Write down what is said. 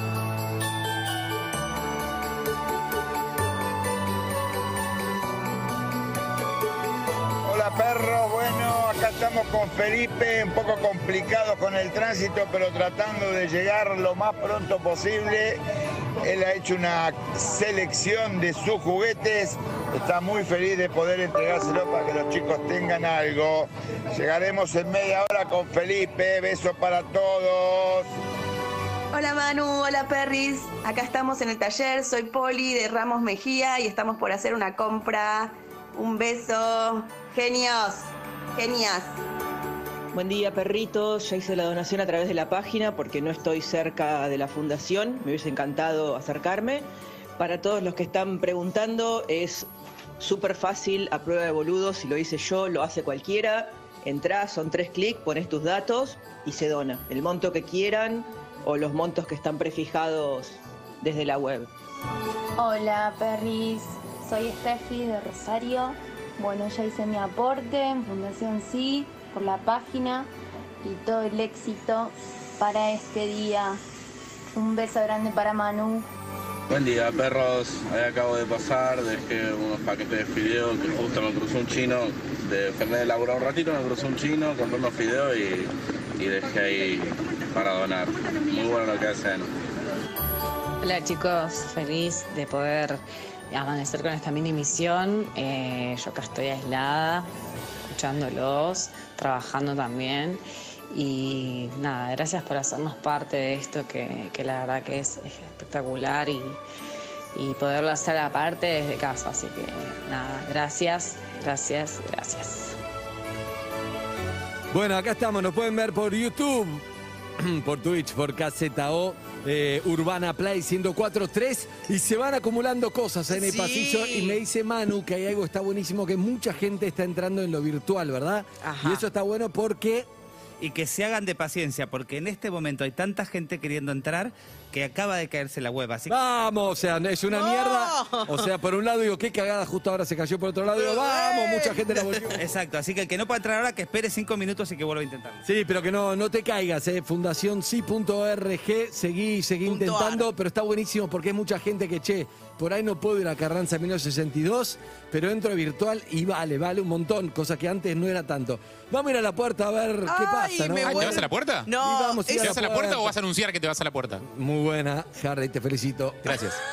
Hola perro, bueno, acá estamos con Felipe, un poco complicado con el tránsito, pero tratando de llegar lo más pronto posible. Él ha hecho una selección de sus juguetes, está muy feliz de poder entregárselo para que los chicos tengan algo. Llegaremos en media hora con Felipe, besos para todos. Hola Manu, hola Perris. Acá estamos en el taller, soy Poli de Ramos Mejía y estamos por hacer una compra. Un beso. Genios, genias. Buen día, perritos. Ya hice la donación a través de la página porque no estoy cerca de la fundación. Me hubiese encantado acercarme. Para todos los que están preguntando, es súper fácil, a prueba de boludo. Si lo hice yo, lo hace cualquiera. Entrás, son tres clics, pones tus datos y se dona. El monto que quieran o los montos que están prefijados desde la web. Hola Perris, soy Steffi de Rosario. Bueno, ya hice mi aporte en Fundación Sí, por la página y todo el éxito para este día. Un beso grande para Manu. Buen día, perros. Ahí acabo de pasar, dejé unos paquetes de fideos que justo me cruzó un chino. De Fernández laburó un ratito, me cruzó un chino, compré unos fideos y, y dejé ahí para donar. Muy bueno lo que hacen. Hola chicos, feliz de poder amanecer con esta mini misión. Eh, yo acá estoy aislada, escuchándolos, trabajando también. Y nada, gracias por hacernos parte de esto que, que la verdad que es, es espectacular y, y poderlo hacer aparte desde casa. Así que nada, gracias, gracias, gracias. Bueno, acá estamos, nos pueden ver por YouTube, por Twitch, por KZO, eh, Urbana Play 1043 y se van acumulando cosas en el Sí. pasillo y me dice Manu que hay algo que está buenísimo que mucha gente está entrando en lo virtual, ¿verdad? Ajá. Y eso está bueno porque Y que se hagan de paciencia, porque en este momento hay tanta gente queriendo entrar que acaba de caerse la web. Así que vamos, o sea, es una mierda. O sea, por un lado digo, qué cagada, justo ahora se cayó, por otro lado digo, vamos, mucha gente la volvió. Exacto, así que el que no pueda entrar ahora, que espere cinco minutos y que vuelva a intentarlo. Sí, pero que no, no te caigas, eh. fundacionsi.org, seguí, seguí Punto intentando, pero está buenísimo porque hay mucha gente que, che, por ahí no puedo ir a Carranza 1962, pero entro virtual y vale, vale un montón, cosa que antes no era tanto. Vamos a ir a la puerta a ver qué Ay, pasa, ¿no? me Ah, ¿Te Bueno. vas a la puerta? Y No, vamos a ir es- ¿Te vas a la puerta o vas a anunciar que te vas a la puerta? Muy buena, Harry, te felicito. Gracias.